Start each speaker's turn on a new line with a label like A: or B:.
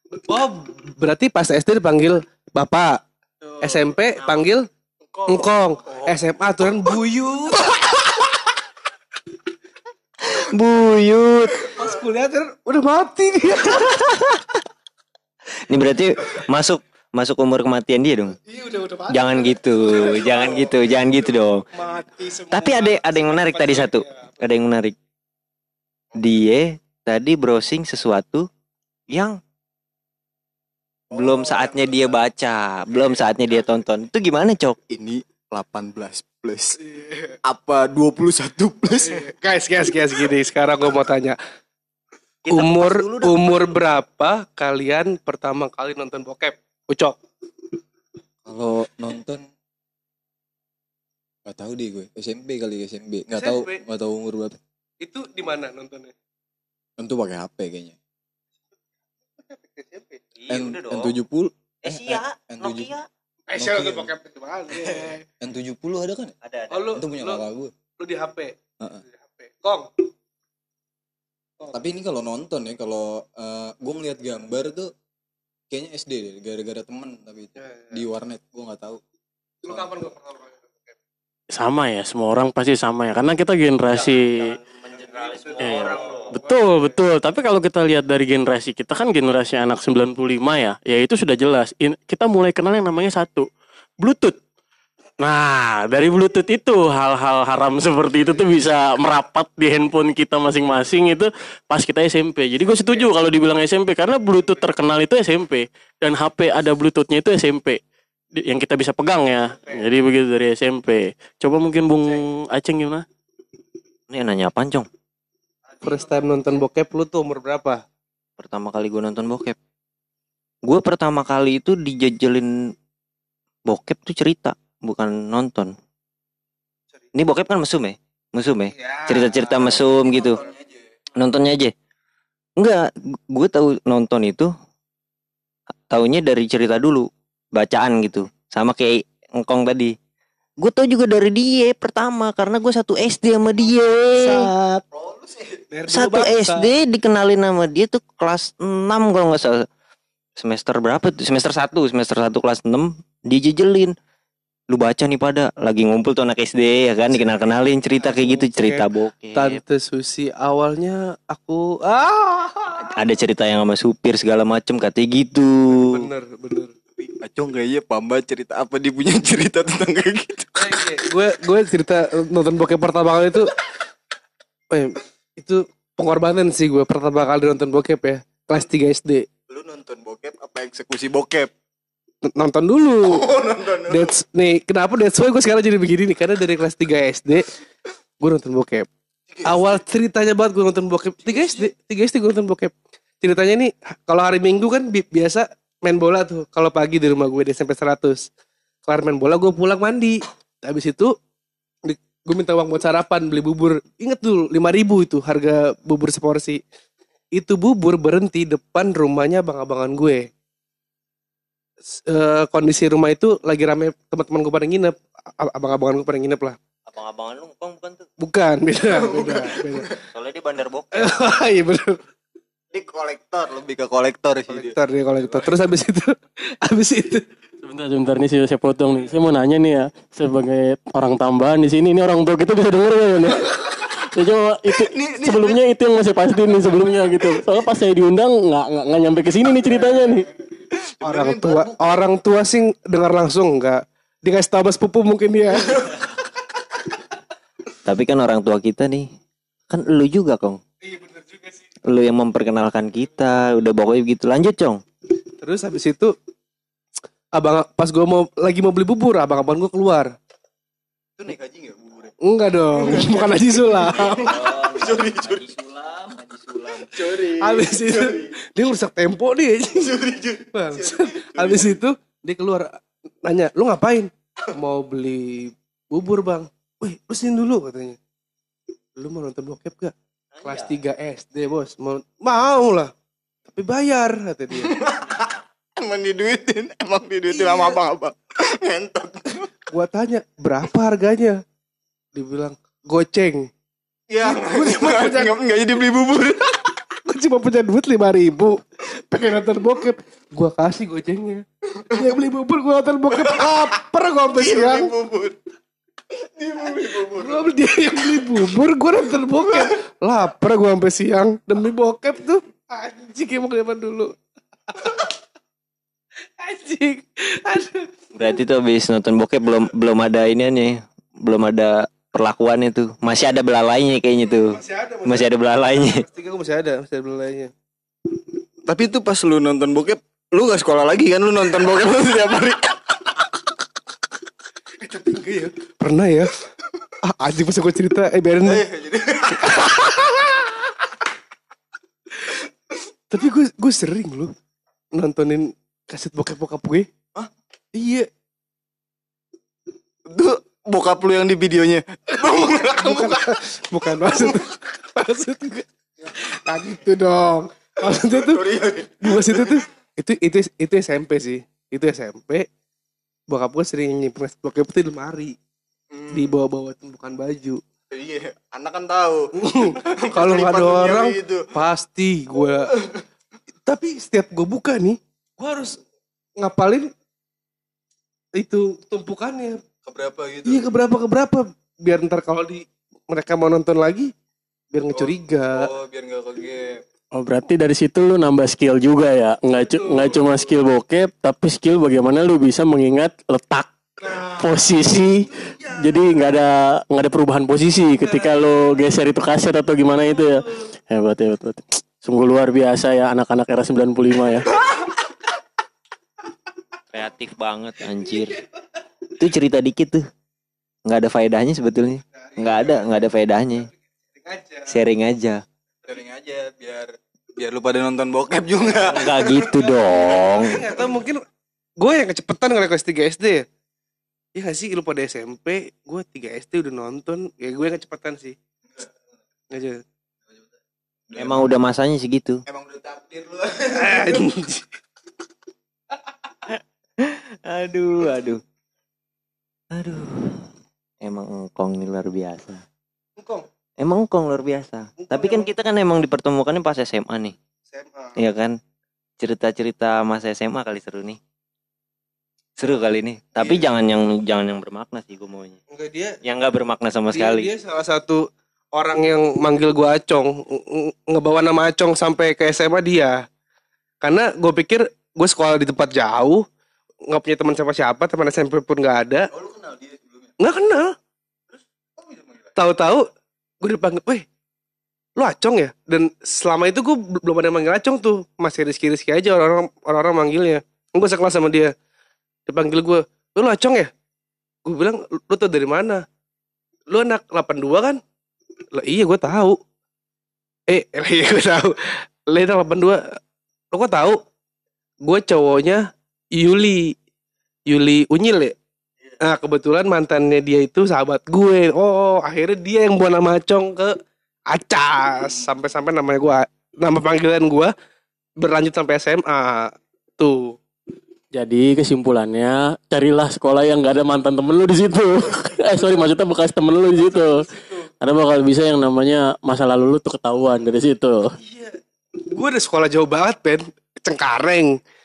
A: Oh, berarti pas SD dipanggil Bapak. SMP panggil Engkong. SMA aturan buyut.
B: Buyut.
A: Pas kuliah udah mati dia.
B: Ini berarti masuk masuk umur kematian dia dong.
A: Iya udah udah mati.
B: Jangan gitu, jangan gitu, jangan gitu dong.
A: Mati semua.
B: Tapi ada ada yang menarik tadi satu. Ada yang menarik. Dia tadi browsing sesuatu yang belum saatnya dia baca, belum saatnya dia tonton. Itu gimana, Cok?
C: Ini 18 plus. Apa 21 plus?
A: Guys, guys, guys gini. Sekarang gue mau tanya.
B: Kita
A: umur umur berapa kalian pertama kali nonton bokep? Ucok.
C: Kalau nonton nggak tahu deh gue SMP kali SMP nggak tahu
A: SMP.
C: nggak tahu umur berapa
A: Itu di mana nontonnya?
C: tentu pakai HP kayaknya
B: Iya,
C: N N70
B: Asia,
C: N7.
B: Nokia.
A: Eh,
C: siapa
A: siapa
C: tuh
A: bokep itu mana?
C: N70 ada kan
B: Ada, ada.
A: Oh, lu,
C: itu punya
A: lu,
C: kakak gue
A: lu di HP.
C: Heeh.
A: Di HP. Kong.
C: tapi ini kalau nonton ya kalau eh, gue ngeliat gambar tuh kayaknya SD deh gara-gara temen tapi itu di warnet gue nggak tahu
A: Lu kapan gua pertama kali nonton bokep?
D: sama ya, semua orang pasti sama ya. Karena kita generasi Iya. Betul, betul. Tapi kalau kita lihat dari generasi kita kan generasi anak 95 ya, ya itu sudah jelas. In- kita mulai kenal yang namanya satu, Bluetooth. Nah, dari Bluetooth itu hal-hal haram seperti itu tuh bisa merapat di handphone kita masing-masing itu pas kita SMP. Jadi gue setuju kalau dibilang SMP karena Bluetooth terkenal itu SMP dan HP ada Bluetoothnya itu SMP yang kita bisa pegang ya. Jadi begitu dari SMP. Coba mungkin Bung Aceng gimana?
B: Ini yang nanya Cong?
A: First time nonton bokep lu tuh umur berapa?
B: Pertama kali gue nonton bokep. Gue pertama kali itu dijajelin bokep tuh cerita, bukan nonton. Ini bokep kan mesum ya? Mesum ya? Cerita-cerita mesum gitu. Nontonnya aja. Enggak, gue tahu nonton itu taunya dari cerita dulu, bacaan gitu. Sama kayak engkong tadi. Gue tau juga dari dia pertama karena gue satu SD sama dia.
A: Dulu
B: Satu. SD dikenalin sama dia tuh kelas 6 kalau nggak salah. Semester berapa tuh? Semester 1, semester 1 kelas 6 dijejelin. Lu baca nih pada lagi ngumpul tuh anak SD ya kan? Dikenal-kenalin cerita kayak gitu, cerita bokep.
A: Tante Susi awalnya aku ah!
B: Ada cerita yang sama supir segala macem katanya gitu.
A: bener bener.
C: Acong kayaknya pamba cerita apa dia punya cerita tentang kayak gitu?
A: Gue gue cerita nonton bokep pertama kali itu eh, itu pengorbanan sih gue pertama kali nonton bokep ya kelas 3 SD
C: lu nonton bokep apa eksekusi bokep
A: nonton dulu.
C: Oh nonton
A: that's nih kenapa that's why gue sekarang jadi begini nih? Karena dari kelas 3 SD gue nonton bokep. Awal ceritanya banget gue nonton bokep. Tiga SD tiga SD gue nonton bokep. Ceritanya nih kalau hari minggu kan bi- biasa main bola tuh. Kalau pagi di rumah gue di SMP 100 kelar main bola gue pulang mandi. Habis itu gue minta uang buat sarapan beli bubur. Inget tuh lima ribu itu harga bubur seporsi. Itu bubur berhenti depan rumahnya abang-abangan gue Eh, kondisi rumah itu lagi rame teman-teman gue pada nginep abang-abangan gue pada nginep lah
B: Abang-abangan lu ngkong bukan tuh.
A: bukan beda beda beda
B: Soalnya dia bandar bokep.
A: iya bener
C: Ini kolektor, lebih ke kolektor sih dia.
A: kolektor dia kolektor terus habis itu habis itu
D: Sebentar, sebentar nih saya, saya potong nih. Saya mau nanya nih ya, sebagai orang tambahan di sini, ini orang tua kita bisa denger ya, nih. Ya cuma itu sebelumnya itu yang masih pasti nih sebelumnya gitu. Soalnya pas saya diundang nggak nggak nggak nyampe ke sini nih ceritanya nih.
A: orang tua orang tua sih dengar langsung enggak dikasih tahu sama sepupu mungkin dia
B: Tapi kan orang tua kita nih, kan lu juga kong. Lu yang memperkenalkan kita, udah pokoknya gitu. Lanjut cong.
A: terus habis itu abang pas gue mau lagi mau beli bubur abang abang gue keluar
C: Itu naik haji enggak buburnya?
A: Enggak dong bukan haji sulam.
C: Curi, curi.
A: habis itu dia ngerusak tempo nih Bangsat. habis itu dia keluar nanya lu ngapain? Mau beli bubur bang. Wih lu sini dulu katanya. Lu mau nonton bokep gak kelas 3 SD bos. Mau mau lah tapi bayar kata dia.
C: Emang diduitin, emang diduitin sama abang-abang. Ngentot.
A: gua tanya berapa harganya dibilang goceng.
C: Ya, enggak enggak jadi beli bubur.
A: gue cuma punya duit lima ribu. Pengen nonton bokep. Gua kasih gocengnya. Dia beli bubur gua nonton bokep. Lapar gua sampai siang.
C: bubur. Dia beli bubur.
A: gua beli dia yang beli bubur gua nonton bokep. Lapar gua sampai siang demi bokep tuh. Anjing emang zaman dulu. Anjing. Aduh.
B: Berarti tuh habis nonton bokep belum belum ada ini nih, belum ada perlakuannya tuh. Masih ada belalainya kayaknya tuh.
A: masih ada
B: Masih ada belalainya.
A: masih ada masih ada belalainya
C: Tapi itu pas lu nonton bokep, lu gak sekolah lagi kan lu nonton bokep lu setiap hari.
A: enggak ya pernah ya ah anjing bisa gua cerita eh biarin deh. Tapi gue gue sering loh nontonin kaset bokep bokap gue.
C: Hah?
A: Iya.
C: Tuh bokap lu yang di videonya.
A: Bukan bukan maksud maksud gue. Nah gitu dong. Maksudnya tuh di itu tuh itu itu itu SMP sih. Itu SMP. Bokap gue sering nyimpen bokep itu di lemari. Di bawah-bawah tumpukan baju.
C: Iya, anak kan tahu.
A: Kalau nggak ada orang
C: gitu.
A: pasti gue. Tapi setiap gue buka nih, gue harus ngapalin itu tumpukannya.
C: Keberapa gitu.
A: Iya keberapa keberapa biar ntar kalau di mereka mau nonton lagi biar ngecuriga.
C: Oh, biar gak kegep.
D: Oh berarti dari situ lu nambah skill juga ya, nggak cu- nggak cuma skill bokep, tapi skill bagaimana lu bisa mengingat letak posisi. Jadi nggak ada nggak ada perubahan posisi ketika lu geser itu kaset atau gimana itu ya. Hebat hebat. hebat. Sungguh luar biasa ya anak-anak era 95 ya.
B: Kreatif banget anjir. Itu cerita dikit tuh. nggak ada faedahnya sebetulnya. nggak ada, nggak ada faedahnya. Sharing aja.
C: Sharing aja biar biar lu pada nonton bokep juga.
B: Enggak gitu dong.
A: Atau mungkin gue yang kecepetan kalau kelas 3 SD ya. Iya gak sih lu pada SMP, gue 3 SD udah nonton, ya gue yang kecepetan sih. Aja.
B: Emang udah masanya segitu.
C: Emang udah takdir lu.
B: Aduh, aduh. Aduh. Emang engkong ini luar biasa.
A: Engkong,
B: Emang engkong luar biasa. Tapi kan kita kan emang dipertemukannya pas SMA nih.
A: SMA.
B: Iya kan? Cerita-cerita masa SMA kali seru nih. Seru kali ini. Tapi jangan yang jangan yang bermakna sih gue maunya.
A: Enggak dia,
B: Yang nggak bermakna sama
A: dia,
B: sekali.
A: dia salah satu orang yang manggil gue Acong, nge- nge- ngebawa nama Acong sampai ke SMA dia. Karena gue pikir gue sekolah di tempat jauh, nggak punya teman siapa-siapa, teman SMP pun nggak ada,
C: Oh, lu kenal dia sebelumnya?
A: nggak kenal.
C: Oh, bisa manggil.
A: Tahu-tahu gue dipanggil, weh, lu Acong ya? Dan selama itu gue belum ada yang manggil Acong tuh, masih Rizky-Rizky aja orang-orang orang-orang manggilnya. Gue sekelas sama dia, dipanggil gue, lu Acong ya? Gue bilang, lu tau dari mana? Lu anak 82 kan? Lah iya gue tahu. Eh, iya gue tahu. Lena 82. Lo kok tahu? Gue cowoknya Yuli. Yuli Unyil ya? Nah kebetulan mantannya dia itu sahabat gue. Oh akhirnya dia yang buat nama Acong ke Acas. Sampai-sampai namanya gue, nama panggilan gue berlanjut sampai SMA. Tuh.
D: Jadi kesimpulannya carilah sekolah yang gak ada mantan temen lu di situ. eh sorry maksudnya bekas temen lu di situ. Karena bakal bisa yang namanya masa lalu lu tuh ketahuan dari situ.
A: Gue udah sekolah jauh banget, Ben. Cengkareng.